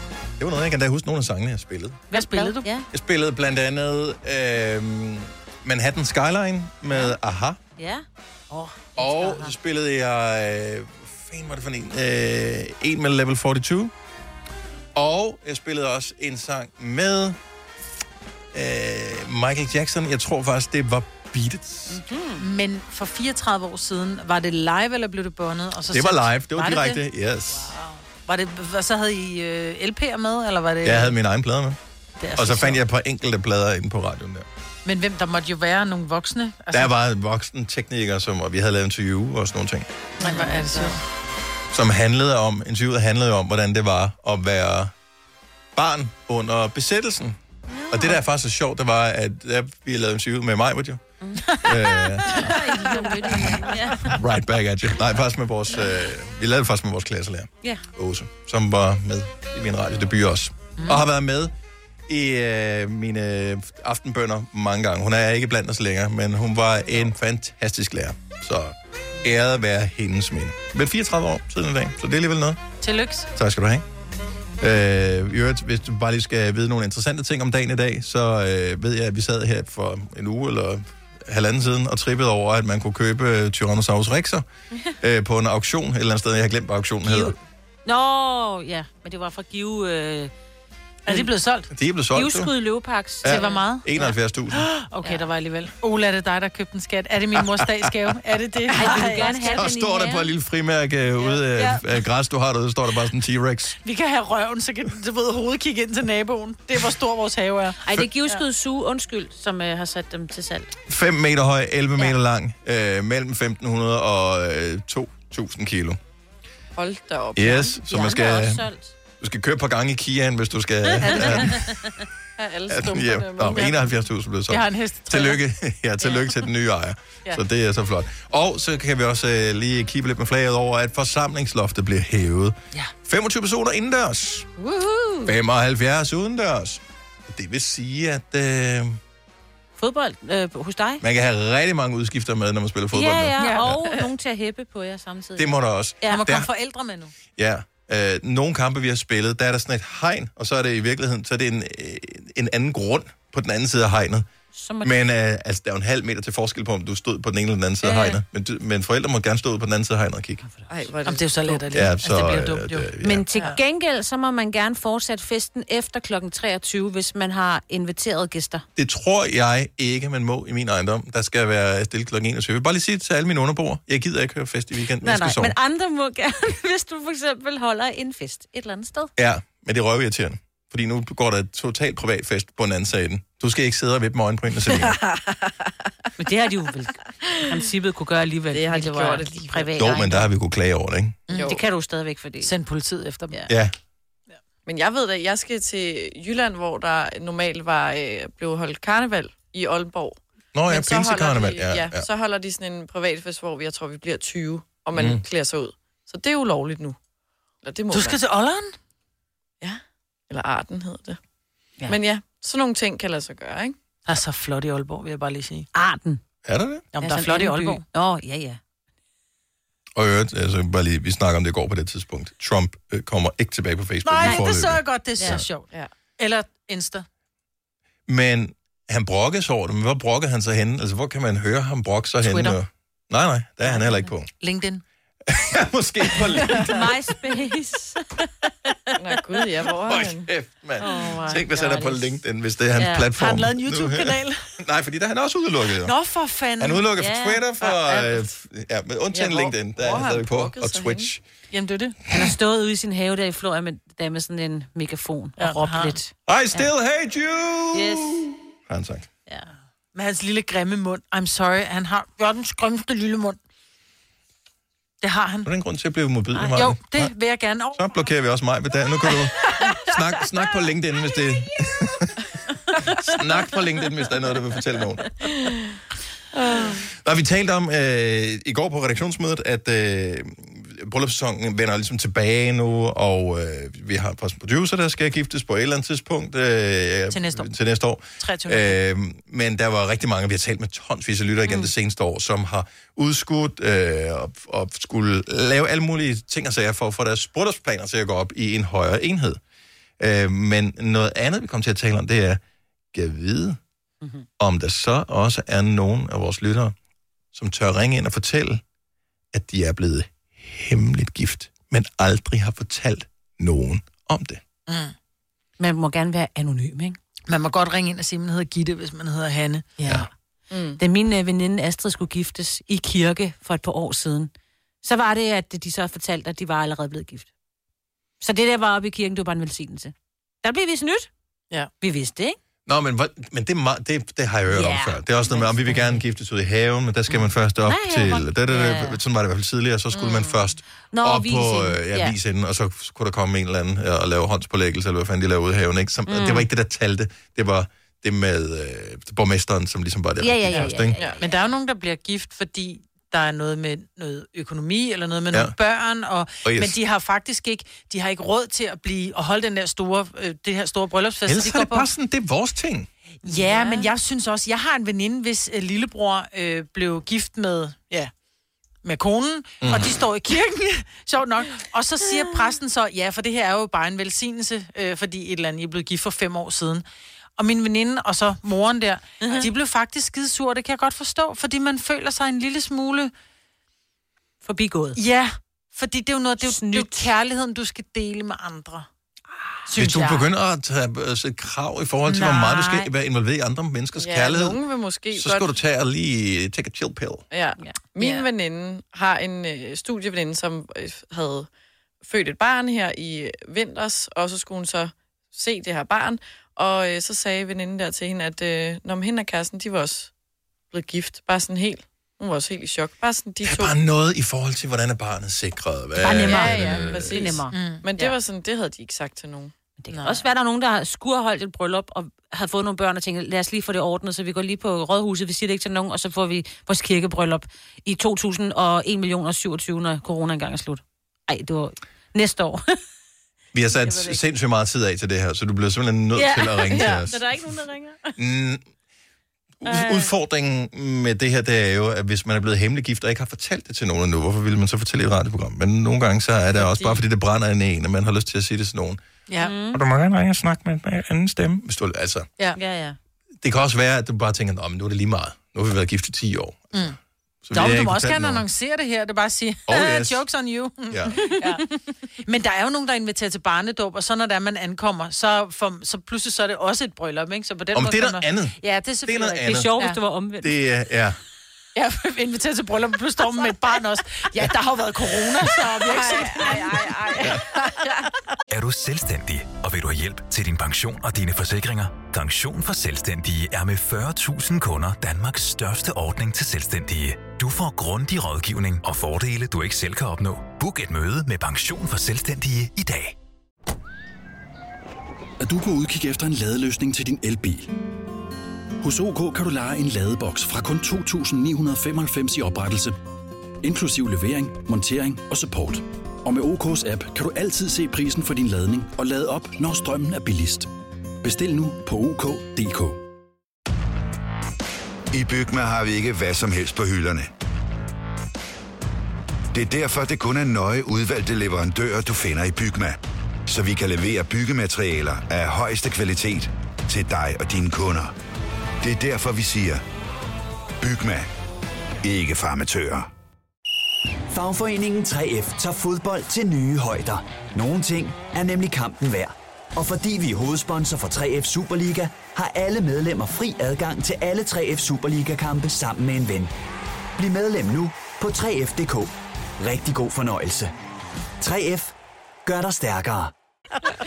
Det var noget, jeg kan da huske nogle af sangene, jeg spillede. Hvad spillede du? Ja. Jeg spillede blandt andet øh, Manhattan Skyline med Aha. Ja. Oh, Og så spillede jeg... Øh, hvad fanden var det for en? Øh, en med Level 42. Og jeg spillede også en sang med øh, Michael Jackson. Jeg tror faktisk, det var Beat It. Men for 34 år siden, var det live, eller blev det båndet? Og så Det var sendt? live. Det var, direkte. Det? Yes. Var det, og så havde I øh, LP'er med, eller var det... Jeg havde mine egne plader med. Det er Og så så fandt jeg et par enkelte plader inde på radioen der. Men hvem, der måtte jo være nogle voksne. Altså... Der var en voksen tekniker, som, og vi havde lavet en interview og sådan nogle ting, Nej, hvor er det sjovt. som handlede om, interviewet handlede om, hvordan det var at være barn under besættelsen. Og det, der er faktisk så sjovt, det var, at ja, vi havde lavet en interview med mig, jo. Mm. Øh, Ja. right back at you. Nej, faktisk med vores, øh, vi lavede det faktisk med vores klasselærer, ja. Åse, som var med i min radiodebut også. Mm. Og har været med i øh, mine aftenbønder mange gange. Hun er ikke blandt os længere, men hun var en fantastisk lærer. Så æret være hendes minde. Men 34 år siden i dag, så det er alligevel noget. Tillykke. Tak skal du have. Øh, i øvrigt, hvis du bare lige skal vide nogle interessante ting om dagen i dag, så øh, ved jeg, at vi sad her for en uge eller halvanden siden og trippede over, at man kunne købe øh, Tyrannosaurus Rex'er øh, på en auktion et eller andet sted. Jeg har glemt, hvad auktionen hedder. Nå, ja. Men det var fra Give... Øh... Er det blevet solgt? De er blevet solgt. du. Giveskud Løveparks. Ja. Til hvor meget? 71.000. Okay, ja. der var alligevel. Ola, er det dig, der købte en skat? Er det min mors dagsgave? Er det det? Ej, vil du gerne have Og står der på et lille frimærke øh, ude af, Ja. af græs, du har derude, står der bare sådan en T-Rex. Vi kan have røven, så kan du ved, hovedet kigge ind til naboen. Det er, hvor stor vores have er. Ej, det er Giveskud Suge, undskyld, som øh, har sat dem til salg. 5 meter høj, 11 meter lang, øh, mellem 1500 og øh, 2000 kilo. Hold da op. Yes, så man Ja, den er skal, også solgt. du skal køre et par gange i Kiaen, hvis du skal... have- Af alle have den stumperne. hjem. Nå, men 71.000 blev Jeg har solgt. en hestetriller. Tillykke, ja, tillykke til den nye ejer. Ja. Så det er så flot. Og så kan vi også øh, lige kigge lidt med flaget over, at forsamlingsloftet bliver hævet. Ja. 25 personer indendørs, Woohoo! 75 udendørs. Det vil sige, at øh, Fodbold øh, hos dig? man kan have rigtig mange udskifter med, når man spiller fodbold. ja, nu. ja, ja, og nogen til at hæppe på jer samtidig. Det må der også. Ja, Der må komme Der- forældre med nu. Ja. Øh, nogle kampe, vi har spillet, der er der sådan et hegn, og så er det i virkeligheden så er det en, øh, en anden grund på den anden side af hegnet. Som er- Men øh, altså, der er jo en halv meter til forskel på, om du stod på den ene eller den anden side af Ja, ja. hegnet. Men, du, men forældre må gerne stå ud på den anden side af hegnet og kigge. Ej, hvor er det, Jamen, det er jo så let at Ja, lide. altså, så, det bliver øh, dumt jo. det- Men til gengæld, så må man gerne fortsætte festen efter kl. 23, hvis man har inviteret gæster. Det tror jeg ikke, man må i min ejendom. Der skal være stille kl. 21. Jeg vil bare lige sige til alle mine underboer, jeg gider ikke høre fest i weekenden. Nej, jeg skal nej, sove. men andre må gerne, hvis du for eksempel holder en fest et eller andet sted. Ja, men det er røvirriterende. Fordi nu går der et totalt privat fest på en anden side af den. Du skal ikke sidde og vippe med øjenbrynene, Selina. Men det har de jo vel i princippet kunne gøre alligevel. Det har de gjort alligevel. Privat Jo, men der har vi kunnet klage over det, ikke? Mm, det kan du jo stadigvæk, fordi... Send politiet efter dem. Ja. Ja. Men jeg ved da, jeg skal til Jylland, hvor der normalt var øh, blev holdt karneval i Aalborg. Nå ja, Men så holder pinsekarneval, De, ja, ja, ja. så holder de sådan en privatfest, hvor vi, jeg tror, vi bliver 20, og man Mm. mm. klæder sig ud. Så det er ulovligt nu. Eller det må Du skal til Olleren? Ja. Eller Arten hedder det. Ja. Men ja, sådan nogle ting kan lade sig gøre, ikke? Der er så flot i Aalborg, vil jeg bare lige sige. Arten. Er der det? Jamen, Ja, der er sådan flot i en by. Aalborg. Nå, ja, ja. Og i øvrigt, altså, bare lige, vi snakker om det i går på det tidspunkt. Trump øh, kommer ikke tilbage på Facebook. Nej, lige det foreløbig. så jeg godt. Det er så Ja. sjovt. Eller Insta. Men han brokkede sig over det, men hvor brokkede han sig henne? Altså, hvor kan man høre ham brokke sig henne? Twitter. Og- Nej, nej, der er han heller ikke på. LinkedIn. Ja, måske på LinkedIn. MySpace. Nå gud, ja, hvor er Hold han? kæft, mand. Oh my Tænk, hvis han er God, på det- LinkedIn, hvis det er hans Ja. platform. Har han lavet en nu her. YouTube-kanal? nej, fordi der er han også udelukket. Jo. Nå, for fanden. Han udelukker yeah. Ja. fra Twitter, for... Ja, Øh, f- ja, men undtagen Ja, ja, hvor- LinkedIn, der er hvor han har stadig han på. brokket Og sig Twitch. Jamen, det er det. Han har stået ude i sin have der i Florida med, der med sådan en megafon og råbt lidt. I still hate you! Yes. Har han sagt. Med hans lille grimme mund. I'm sorry, han har verdens grimmeste lille mund. Det har han. Er der en grund til at blive modbydelig, Nej, Maja? jo, det Nej. vil jeg gerne. Oh, Så blokerer vi også mig ved dagen. Nu kan du snak, snak på LinkedIn, hvis det... snak på LinkedIn, hvis der er noget, du vil fortælle nogen. Og vi talte om øh, i går på redaktionsmødet, at øh, bryllupssæsonen vender ligesom tilbage nu, og øh, vi har et par producer, der skal giftes på et eller andet tidspunkt. Øh, Til næste år. Til næste år. 23. Øh, men der var rigtig mange, vi har talt med tonsvis af lytter igen mm. det seneste år, som har udskudt øh, og, og skulle lave alle mulige ting og sager for at få deres bryllupsplaner til at gå op i en højere enhed. Øh, men noget andet, vi kommer til at tale om, det er, kan vide, mm-hmm. om der så også er nogen af vores lyttere, som tør ringe ind og fortælle, at de er blevet hemmeligt gift, men aldrig har fortalt nogen om det. Mm. Man må gerne være anonym, ikke? Man må godt ringe ind og sige, at man hedder Gitte, hvis man hedder Hanne. Ja. Mm. Da min øh, veninde Astrid skulle giftes i kirke for et par år siden, så var det, at de så fortalte, at de var allerede blevet gift. Så det der var oppe i kirken, det var bare en velsignelse. Der blev vi snydt. Ja. Vi vidste det, ikke? Nå, men, hvor- men det, er meget, det, det har jeg hørt yeah. om Ja. før. Det er også noget med, om vi vil gerne giftes ud i haven, men der skal man først op Nej, til... ja, Da, hvor- da, da, Ja. da, sådan var det i hvert fald tidligere, så skulle man først Nå, op vise på hende. øh, ja, Ja. vise inden, og så kunne der komme en eller anden øh, og lave håndspålæggelse, eller hvad fanden de lavede ude i haven. Ikke? Som, mm. Mm. Det var ikke det, der talte. Det var det med øh, borgmesteren, som ligesom var der. der gik først, ikke? Men der er jo nogen, der bliver gift, fordi der er noget med noget økonomi, eller noget med Ja. ja. nogle børn, og, Og og yes. yes. men de har faktisk ikke, de har ikke råd til at blive, at holde den der store, øh, det her store bryllupsfest. Ellers de er det bare sådan, det er vores ting. Ja, ja, men jeg synes også, jeg har en veninde, hvis øh, lillebror øh, blev gift med, ja, med konen, Mhm. mm. og de står i kirken, sjovt nok, og så siger præsten så, ja, for det her er jo bare en velsignelse, øh, fordi et eller andet, I er blevet gift for fem år siden. Og min veninde og så moren der, uh-huh. de blev faktisk skide sure, det kan jeg godt forstå, fordi man føler sig en lille smule... Forbigået. Ja, fordi det er jo noget, det er, jo, det er jo kærligheden, du skal dele med andre. Hvis Synes du jeg. begynder at tage øh, sætte krav i forhold til, hvor Nej. meget du skal være involveret i andre menneskers Ja, kærlighed, nogen vil måske så skal godt- du tage og lige take a chill pill. Ja. Min ja. veninde har en øh, studieveninde, som øh, havde født et barn her i øh, vinters, og så skulle hun så se det her barn, og øh, så sagde veninden der til hende, at øh, når hende og kæresten, de var også blevet gift, bare sådan helt. Hun var også helt i chok. Bare sådan de to. Bare noget i forhold til, hvordan er barnet sikret. Hvad, Ja, ja, præcis. Det er nemmere. Mm. Men det Ja. var sådan, det havde de ikke sagt til nogen. Det kan også være, der er nogen, der har skurholdt et bryllup og har fået nogle børn og tænker, lad os lige få det ordnet, så vi går lige på rådhuset, vi siger det ikke til nogen, og så får vi vores kirkebryllup i 2001 millioner 27, når corona engang er slut. Ej, det var næste år. Vi har sat sindssygt meget tid af til det her, så du bliver simpelthen nødt til at ringe til os. Så der er ikke nogen, der ringer? Mm. Ud- Øh. Udfordringen med det her, det er jo, at hvis man er blevet hemmelig gift og ikke har fortalt det til nogen endnu, hvorfor ville man så fortælle i et radioprogram? Men nogle gange så er det også bare, fordi det brænder ind i en, og man har lyst til at sige det til nogen. Ja. Mm. Og du må gerne ringe og snakke med en anden stemme. Hvis du, altså, Ja. ja, ja. det kan også være, at du bare tænker, Nå, men nu er det lige meget. Nu har vi været gift i 10 år. Mm. Så Dog, vi er du ikke må også fortalt gerne nogen. annoncere det her. Det er bare at sige, Oh, oh, yes. yes. jokes on you. Ja. ja. Men der er jo nogen, der inviterer til barnedåb, og så når der man ankommer, så, for, så pludselig så er det også et bryllup, ikke? Så på den Om måde det er kan noget man- andet. Ja, det er Det er selvfølgelig noget rigtigt. andet. omvendt. Det er, ja. Ja, inviterer til bryllup, plus står man med et barn også. Ja, der har jo været corona, så vi har ikke set. Er du selvstændig, og vil du have hjælp til din pension og dine forsikringer? Pension for Selvstændige er med 40.000 kunder Danmarks største ordning til selvstændige. Du får grundig rådgivning og fordele, du ikke selv kan opnå. Book et møde med Pension for Selvstændige i dag. Er du på udkig efter en ladeløsning til din elbil? Hos OK kan du lege en ladeboks fra kun 2.995 i oprettelse, inklusiv levering, montering og support. Og med OK's app kan du altid se prisen for din ladning og lade op, når strømmen er billigst. Bestil nu på OK.dk. I Bygma har vi ikke hvad som helst på hylderne. Det er derfor, det kun er nøje udvalgte leverandører, du finder i Bygma. Så vi kan levere byggematerialer af højeste kvalitet til dig og dine kunder. Det er derfor, vi siger, Bygma. Ikke farmatører. Fagforeningen 3F tager fodbold til nye højder. Nogle ting er nemlig kampen værd. Og fordi vi er hovedsponsor for 3F Superliga, har alle medlemmer fri adgang til alle 3F Superliga-kampe sammen med en ven. Bliv medlem nu på 3F.dk. Rigtig god fornøjelse. 3F gør dig stærkere.